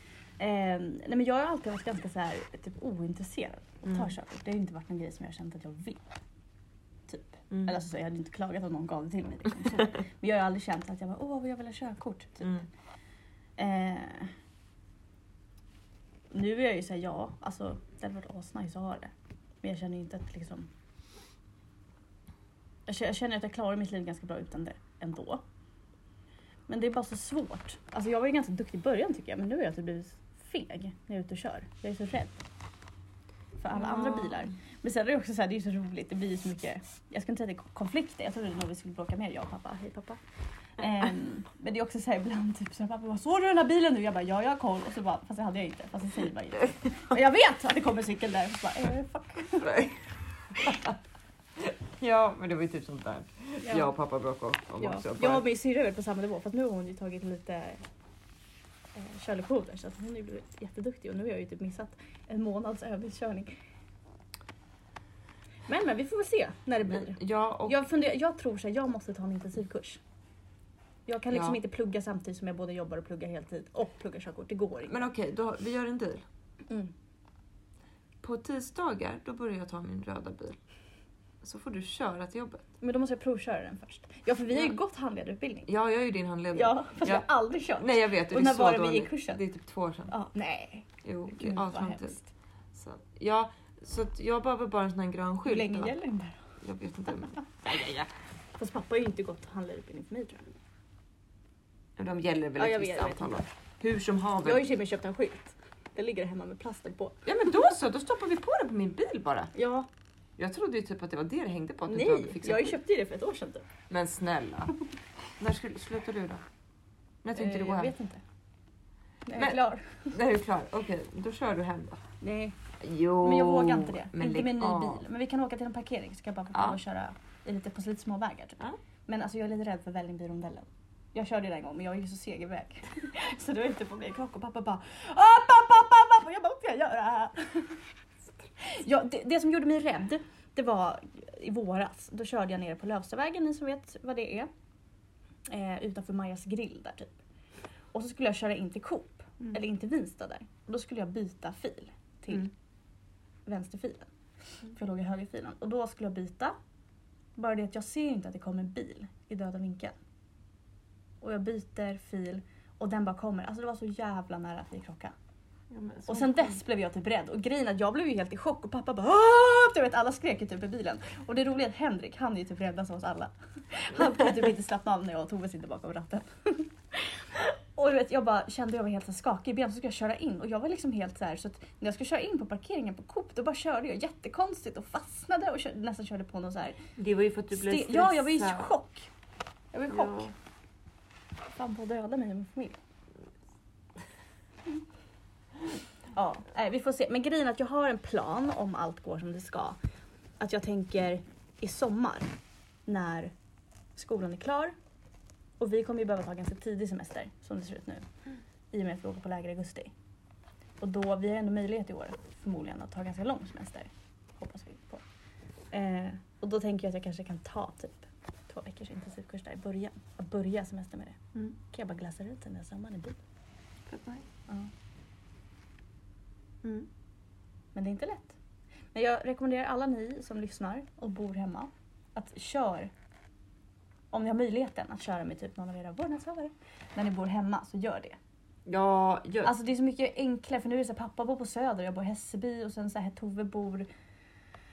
Eh, nej men jag har alltid varit ganska så här, typ ointresserad av att ta Mm. körkort. Det har ju inte varit någon grej som jag har känt att jag vill. Typ. Mm. Eller alltså, så jag hade inte klagat om någon gav det till mig. Liksom. så. men jag har ju aldrig känt att jag bara, åh vad jag vill ha körkort. Typ. Mm. Eh, nu är jag ju såhär, ja, alltså det hade varit asnice att ha det. Men jag känner ju inte att liksom... Jag kä- jag känner att jag klarar mitt liv ganska bra utan det ändå. Men det är bara så svårt. Alltså jag var ju ganska duktig i början tycker jag, men nu har jag typ blivit feg när jag är ute och kör. Jag är så rädd. För alla andra Ja. bilar. Men sen är det också så här, det är ju så roligt, det blir ju så mycket, jag ska inte säga att det är konflikter, jag trodde nog vi skulle bråka mer jag och pappa. Hej pappa. Ehm, men det är också så här ibland typ så här, pappa bara, såg du den här bilen nu? Jag bara, ja jag har koll. Och så bara, fast det hade jag inte. Fast det säger man ju inte. Men jag vet att det kommer en cykel där. Och så bara, eh, fuck. Nej. ja, men det var ju typ sånt där. Ja. Jag och pappa bråkade om Ja. också. Jag Bara, och min syrra är väl på samma nivå fast nu har hon ju tagit lite eh, körlektioner så att hon har ju blivit jätteduktig och nu har jag ju typ missat en månads övningskörning. Men men vi får väl se när det blir. ja, och, Jag, funderar, jag tror så här, jag måste ta en intensivkurs. Jag kan liksom Ja. inte plugga samtidigt som jag både jobbar och pluggar heltid och pluggar körkort. Det går inte. Men okej, då, vi gör en deal. Mm. På tisdagar då börjar jag ta min röda bil. Så får du köra till jobbet. Men då måste jag provköra den först. Ja för vi har ju Ja. gått handledarutbildning. Ja, jag är ju din handledare. Ja, fast jag Ja. har aldrig kört. Nej, jag vet. Och när är så var det vi dåligt. gick kursen? Det är typ två år sedan. Ja, nej. Jo, det Gud, är vad asframtid. hemskt. Så, ja, så att jag behöver bara en sån här grön Hur skylt. länge då. gäller den där? Jag vet inte. Men... Ja, ja, Fast pappa har ju inte gått handlarutbildning för mig tror jag. ja. De gäller väl Ja, jag ett vet, visst jag vet antal inte. år. Hur som Jag har ju haver. till och med köpt en skylt. Den ligger hemma med plasten på. Ja men då så, då stoppar vi på den på min bil bara. Ja, Jag trodde ju typ att det var det det hängde på. Att du inte hade nej. fixat Jag har ju det. köpt det för ett år sedan typ. Men snälla. När skulle, slutar du då? När tänkte Eh, du gå Jag hem? vet inte. Nej, jag är Men- klar. När är du klar? Okej, då kör du hem då. Nej, Jo. men jag vågar inte det. inte lägg med en ny av. bil. Men vi kan åka till en parkering så kan jag bara få Ja. prova att köra i lite, på lite små vägar typ. Ja. Men alltså jag är lite rädd för Vällingby-rondellen. Jag körde ju den en gång men jag är ju så seg iväg. så det var inte på mig klock och pappa bara "Ah, pappa, pappa, pappa. Jag bara vad ska jag göra? ja, det, det som gjorde mig rädd det var i våras. Då körde jag ner på Lövstavägen, ni som vet vad det är. Eh, utanför Majas grill där typ. Och så skulle jag köra in till Coop, Mm. eller in till Vinsta där. Och då skulle jag byta fil till Mm. vänsterfilen. För jag låg i högerfilen. Och då skulle jag byta. Bara det att jag ser inte att det kommer en bil i döda vinkeln. Och jag byter fil och den bara kommer. Alltså det var så jävla nära att vi krockade. Ja, men så- Och sen dess blev jag typ rädd och grejen är att jag blev ju helt i chock och pappa bara Åh! Du vet alla skrek ju typ i bilen. Och det roliga är att Henrik han är ju typ räddast av oss alla. Han kunde typ inte slappna av när jag och Tove sitter bakom ratten. Och du vet jag bara kände jag var helt så här skakig i benen så skulle jag köra in och jag var liksom helt så här så att när jag skulle köra in på parkeringen på Coop då bara körde jag jättekonstigt och fastnade och kö- nästan körde på någon så här. Det var ju för att du blev sten- stressad. Ja jag var ju i chock. Jag var i chock. Ja. Fan på att döda mig och min familj. Ja, nej, vi får se. Men grejen är att jag har en plan om allt går som det ska. Att jag tänker i sommar när skolan är klar och vi kommer ju behöva ta ganska tidig semester som det ser ut nu i och med att vi åker på läger i augusti. Och då, vi har ändå möjlighet i år förmodligen att ta ganska lång semester. Hoppas vi på. Eh, och då tänker jag att jag kanske kan ta typ två veckors intensivkurs där i början. Att börja semester med det Mm. kan jag bara glassa runt den där sommaren i bil. Fett nice. Ja. Mm. Men det är inte lätt. Men jag rekommenderar alla ni som lyssnar och bor hemma att kör om ni har möjligheten att köra med typ någon av era vårdnadshavare när ni bor hemma så gör det. Ja, gör Alltså det är så mycket enklare för nu är det så här, pappa bor på Söder och jag bor i Hässelby och sen så här Tove bor